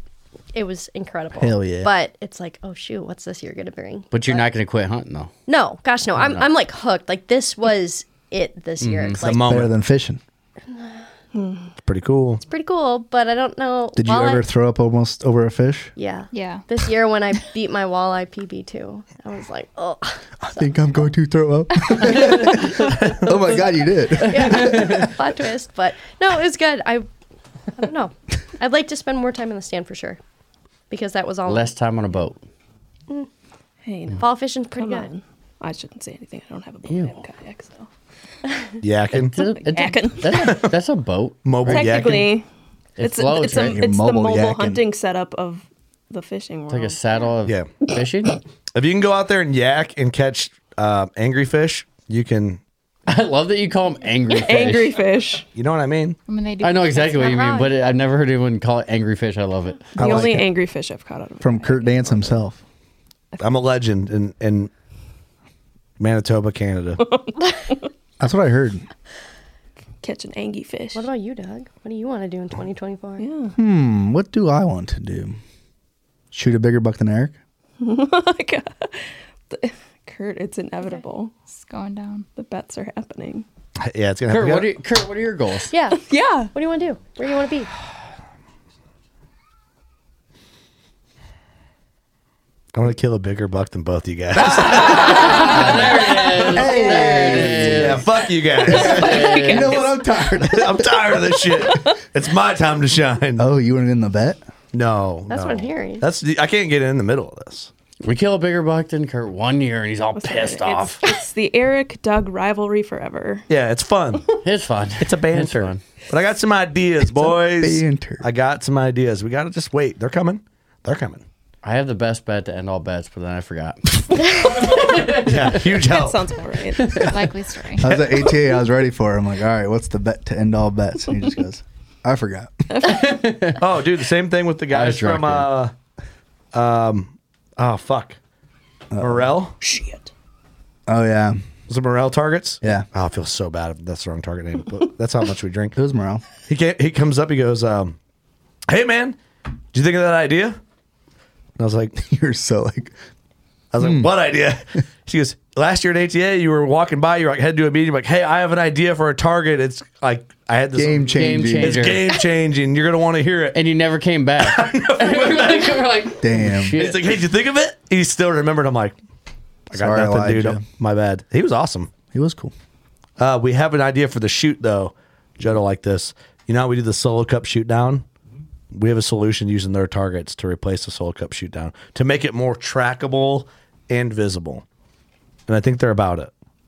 It was incredible. Hell yeah. But it's like, oh shoot, what's this year gonna bring? Oh, But you're not going to quit hunting though. No, gosh no. I'm no. I'm like hooked. Like this was it this year. Mhm. It's It's like, better than fishing. Hmm. It's pretty cool. It's pretty cool, but I don't know. Did you walleye- ever throw up almost over a fish? Yeah. Yeah. This year when I beat my walleye PB too, I was like, oh. I think I'm going to throw up. oh my god, you did. Yeah. Plot twist. But no, it was good. I, I don't know. I'd like to spend more time in the stand for sure. Because that was all. Less time on a boat. Hey, Fall fishing's pretty Come good. on. I shouldn't say anything. I don't have a boat. I have a kayak, so. Yakin. Yakin. That's a, that's a boat. Mobile Technically, It it's, floats, it's, a- right? You're it's the mobile mobile yakking. hunting setup of the fishing world. It's like a saddle of Yeah. fishing. If you can go out there and yak and catch uh, angry fish, you can. I love that you call them angry fish. Angry fish. You know what I mean? I mean, they do. I know exactly what you mean, Right. but I've never heard anyone call it angry fish. I love it. the only angry fish I've caught out of. From Kurt Dance himself. I'm a legend in, in Manitoba, Canada. That's what I heard. Catch an angy fish. What about you, Doug? What do you want to do in 2024? Yeah. Hmm, what do I want to do? Shoot a bigger buck than Eric? Oh Kurt, it's inevitable. It's going down. The bets are happening. yeah, it's gonna. Kurt, happen. what are you, Kurt, what are your goals? Yeah. yeah. What do you want to do? Where do you want to be? I'm gonna kill a bigger buck than both you guys. there it is. Yeah, fuck you guys. You know what? I'm tired. I'm tired of this shit. It's my time to shine. Oh, you weren't in the vet? No, That's no. what I'm hearing. That's the, I can't get in the middle of this. We kill a bigger buck than Kurt one year, and he's all pissed It's- off. It's the Eric Doug rivalry forever. Yeah, it's fun. It's fun. It's a banter. It's fun. But I got some ideas, boys. I got some ideas. We gotta just wait. They're coming. They're coming. I have the best bet to end all bets, but then I forgot. yeah, huge That sounds about right. Likely story. I was at ATA. I was ready for it. I'm like, all right, what's the bet to end all bets? And he just goes, I forgot. oh, dude, the same thing with the guys drunk, from uh, um, oh fuck, Morel. Shit. Oh yeah, was it Morel targets? Yeah. Oh, I feel so bad if that's the wrong target name, but that's how much we drink. Who's Morel? He can He comes up. He goes, um, "Hey man, did you think of that idea?" And I was like, "You're so like." Hmm. I was like, "What idea?" She goes, "Last year at ATA, you were walking by. You were like heading to a meeting. Like, hey, I have an idea for a target. It's like I had this Game changing. Game It's changer. game changing. You're gonna want to hear it." And you never came back. Damn. He's like, "Hey, did you think of it?" He still remembered. I'm like, "I got Sorry, nothing, Elijah. dude. My bad." He was awesome. He was cool. Uh, we have an idea for the shoot though. Judd will like this. You know how we do the solo cup shoot down? We have a solution using their targets to replace the solo cup shoot down to make it more trackable and visible. And I think they're about it.